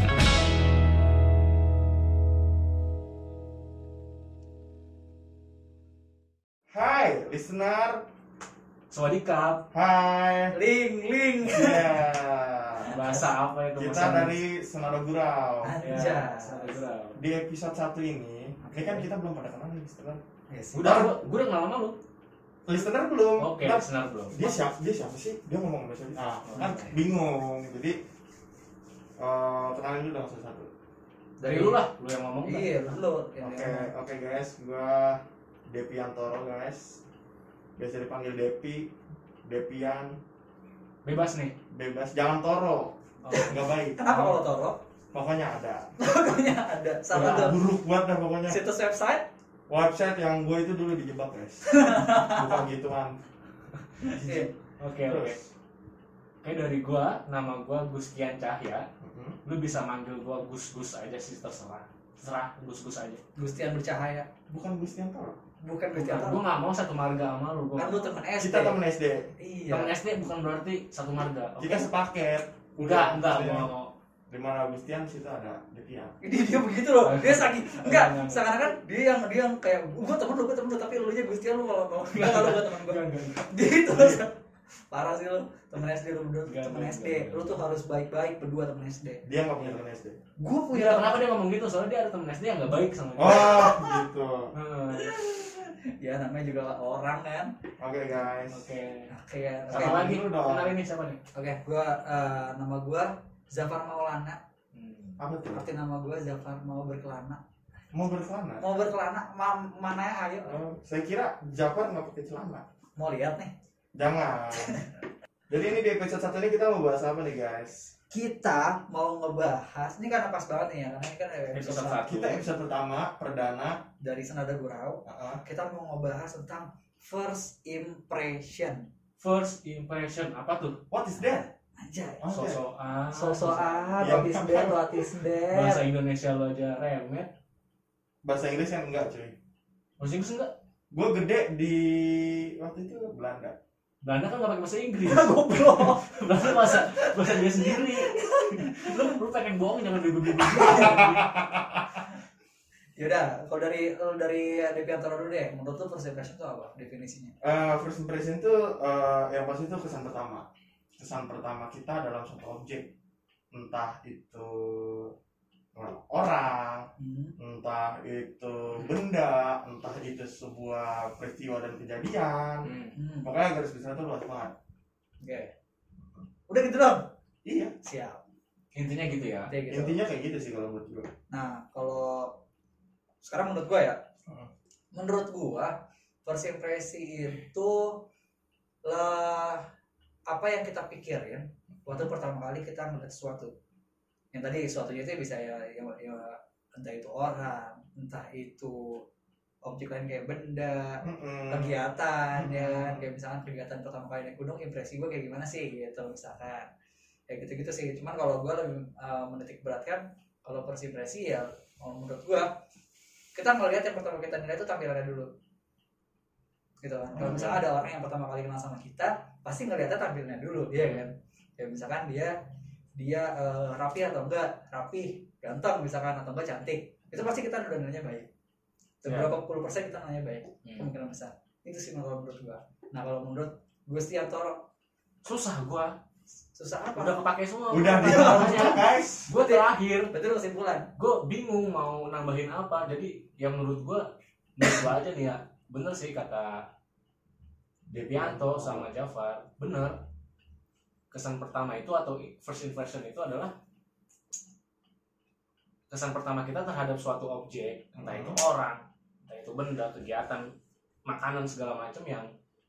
listener. Sawadikap, Hai. Ling, ling. Ya. bahasa apa itu Kita Mas Andi? dari Senado Gurau. ya, Anjas. satu gram. Di episode 1 ini, ini kan kita belum pada kenal nih listener. Ya sih. Udah, gua- gua udah kenal sama lu. Listener belum. Oke, Nah, senar belum. dia siapa dia siapa sih dia ngomong bahasa Inggris ah kan bingung jadi eh kenalin dulu dong satu Iya. Dari lu lah, lu yang ngomong. dah. Iya, lu. oke yang oke guys gua Depi Antoro guys biasa dipanggil Depi Depian Bebas nih. bebas jangan Toro Oh. nggak baik Kenapa kalau Toro? pokoknya ada Pokoknya ada sama Wah, tuh. Iya. buruk banget dah pokoknya Situs website? website yang gue itu dulu dijebak guys bukan gituan Iya. Oke, oke. terus Oke, dari gua, nama gua Gus Kian Cahya. Mhm. Lu bisa manggil gua Gus-Gus aja sih terserah. Terserah Gus-Gus aja. Gustian bercahaya. bukan Gustian Toro Bukan Gustian Bukan, Toro. gua nggak mau satu marga sama lu. Oh, Gua. Kan lu temen SD. kita temen SD Iya. Temen SD bukan berarti satu marga. Oke. kita sepaket Enggak, enggak, Maksudnya- gua nggak mau. di mana Agustian situ ada ya. Depian Jadi dia begitu loh. Dia sakit. Enggak, Enggak, enggak. seakan-akan dia yang dia yang kayak gua temen lu, gua temen lu tapi lu nya Gustian lu kalau mau. Enggak kalau gua temen gua. Enggak, enggak, enggak. Iya. Gitu loh. Parah sih lu. Temen SD lu berdua Enggak, temen enggak, SD. enggak. Lu tuh harus baik-baik berdua temen SD. dia nggak punya teman SD Gua Iya, punya kenapa dia ngomong gitu? Soalnya dia ada temen SD yang nggak baik sama dia. oh gitu Hmm, ya namanya juga orang kan. oke guys Oke. Oke, ya. Satu oke. Sama- lagi, dulu dong. kenalin nih siapa nih? Oke, gua eh, nama gua Zafar Maulana. Hmm. apa tuh Arti nama gua Zafar mau berkelana. mau berkelana Mau berkelana, ma mana ya ayo. Oh, saya kira Jafar nggak pakai celana Mau lihat nih. jangan jadi ini di episode satu ini kita mau bahas apa nih guys Kita mau ngebahas ini karena pas banget nih ya, karena ini kan episode Episode satu. kita ya? episode pertama perdana dari Senada Gurau. uh-uh. Kita mau ngebahas tentang first impression. First impression apa tuh? what is that Anjay. Oh. Oke. Sosokan. Oh, ya. Sosokan, Yang- what is that, what is that? Bahasa Indonesia lo aja remet. bahasa Inggris yang enggak cuy Bahasa Inggris enggak? gue gede di waktu itu Belanda Belanda kan nggak pakai bahasa Inggris. Goblok. Belanda bahasa bahasa dia sendiri. lu lu pengen bohong jangan bego-bego. Yaudah, kalau dari lu dari Deviantoro dulu deh, menurut lu first impression itu apa definisinya? Eh, first impression itu eh, yang pasti itu kesan pertama kesan pertama kita dalam satu objek entah itu eh, orang Hmm. entah itu benda, entah itu sebuah peristiwa dan kejadian. Hmm. Hmm. Pokoknya garis besar itu luas banget. Oke. Udah gitu dong. Iya, Siap. Intinya gitu ya. Kayak gitu. intinya kayak gitu sih kalau buat gue. Nah, kalau sekarang menurut gua ya. Hmm. Menurut gua first impression itu lah apa yang kita pikirin waktu pertama kali kita ngeliat sesuatu. Yang tadi sesuatunya itu bisa ya, ya, ya entah itu orang, entah itu objek lain kayak benda, Mm-mm. kegiatan Hmm. ya kan kayak misalkan kegiatan pertama kali naik gunung impresi gue kayak gimana sih gitu misalkan kayak gitu gitu sih cuman kalau gue lebih eh, menitik beratkan kalau first impresi ya kalau menurut gue kita ngelihat yang pertama kita nilai itu tampilannya dulu gitu kan kalau Oke. misalnya ada orang yang pertama kali kenal sama kita pasti ngelihatnya tampilannya dulu ya kan kayak misalkan dia dia eh, rapi atau enggak rapi ganteng misalkan atau enggak cantik itu pasti kita udah nilainya baik Itu Ya. berapa puluh persen kita nilainya baik Hmm. kemungkinan besar itu sih kalau menurut gua nah kalau menurut Gusti Antoro Susah gua. susah apa Udah kepake semua. Udah Gua di tanya. guys. Gua terakhir. berarti lu kesimpulan Gua bingung mau nambahin apa. Jadi yang menurut gua menurut gua aja nih ya. Bener sih kata Devianto sama Jafar. Bener. Kesan pertama itu atau first impression itu adalah kesan pertama kita terhadap suatu objek, entah itu orang, entah itu benda, kegiatan, makanan segala macam yang